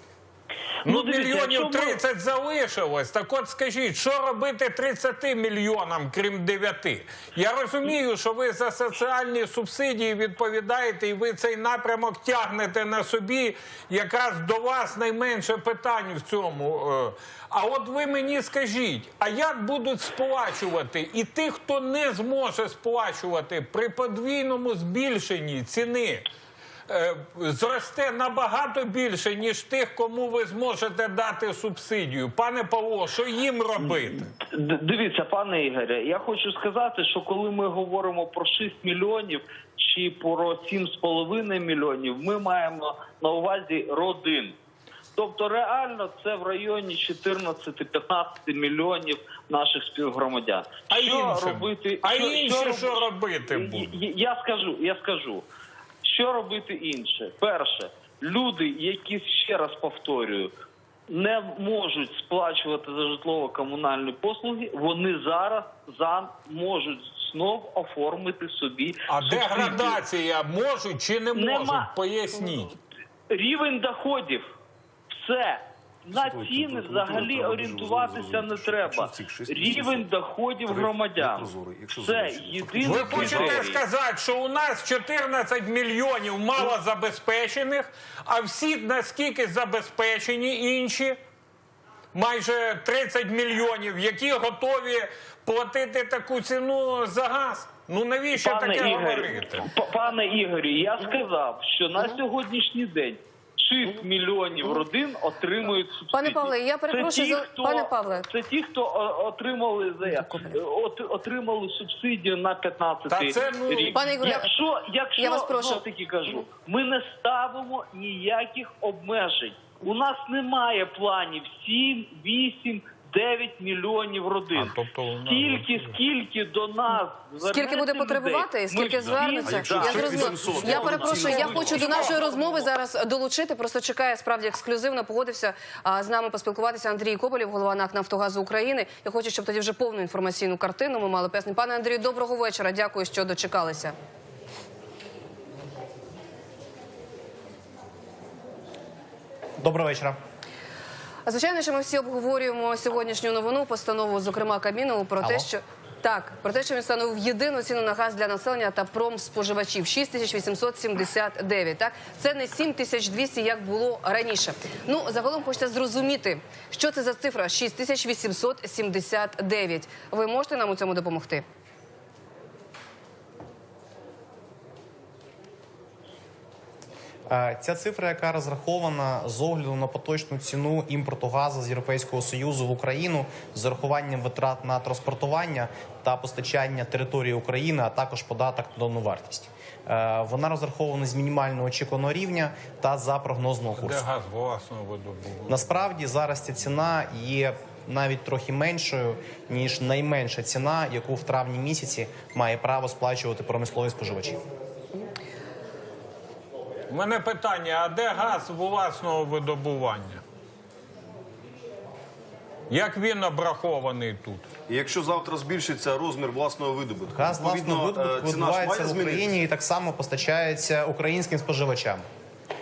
Ну, Ну, дивіться, мільйонів якщо ми- 30 залишилось. Так от скажіть, що робити 30 мільйонам, крім 9? Я розумію, що ви за соціальні субсидії відповідаєте, і ви цей напрямок тягнете на собі. Якраз до вас найменше питань в цьому. е. А от ви мені скажіть, а як будуть сплачувати і тих, хто не зможе сплачувати при подвійному збільшенні ціни? Е, зросте набагато більше, ніж тих, кому ви зможете дати субсидію. Пане Павло, що їм робити? Дивіться, пане Ігоре, я хочу сказати, що коли ми говоримо про 6 мільйонів чи про 7,5 мільйонів, ми маємо на увазі родин. Тобто реально це в районі 14-15 мільйонів наших співгромадян. А що іншим? робити? А що- інші що робити Я скажу, я скажу. Що робити інше? Перше, люди, які ще раз повторюю, не можуть сплачувати за житлово-комунальні послуги, вони зараз за можуть знов оформити собі А субсидію. деградація можуть чи не можуть? Нема. Поясніть. Рівень доходів. Все. На ціни взагалі орієнтуватися не треба. Рівень доходів громадян. Це єдиний Ви хочете критерій. сказати, що у нас 14 мільйонів малозабезпечених, а всі наскільки забезпечені інші? Майже 30 мільйонів, які готові платити таку ціну за газ. Ну навіщо Пане таке Ігорю, говорити? п- пане Ігорі, я сказав, що на сьогоднішній день 6 мільйонів родин отримують субсидії. Пане Павле, я перепрошую Це ті, за- хто, пане Павле. Це ті, хто отримали зая... от, отримали субсидію на 15 Та це, ну, рік. Пане Ігоре, якщо, якщо я вас прошу. Ну, таки кажу, ми не ставимо ніяких обмежень. У нас немає планів 7, 8, 9 мільйонів родин. А, тобто Скільки, скільки до нас Скільки буде потребувати, скільки звернеться? Я зрозуміла. Я перепрошую. Я хочу до нашої розмови зараз долучити. Просто чекає справді ексклюзивно. Погодився а, з нами поспілкуватися Андрій Коболєв, голова НАК Нафтогазу України. Я хочу, щоб тоді вже повну інформаційну картину ми мали пояснити. Пане Андрію, доброго вечора. Дякую, що дочекалися. Доброго вечора. Звичайно, що ми всі обговорюємо сьогоднішню новину, постанову, зокрема Кабмінову, про те, що так, про те, що він встановив єдину ціну на газ для населення та промспоживачів 6879. Так, це не 7200, як було раніше. Ну загалом хочеться зрозуміти, що це за цифра 6879. Ви можете нам у цьому допомогти? Ця цифра, яка розрахована з огляду на поточну ціну імпорту газу з Європейського союзу в Україну з урахуванням витрат на транспортування та постачання території України, а також податок на додану вартість. Е, Вона розрахована з мінімального очікуваного рівня та за прогнозного Де курсу. газ власного? Насправді зараз ця ціна є навіть трохи меншою ніж найменша ціна, яку в травні місяці має право сплачувати промислові споживачі. У мене питання: а де газ власного видобування? Як він обрахований тут? І якщо завтра збільшиться розмір власного видобутку, Газ власного е, видобутку ціна ж видобувається в Україні змінитися. і так само постачається українським споживачам.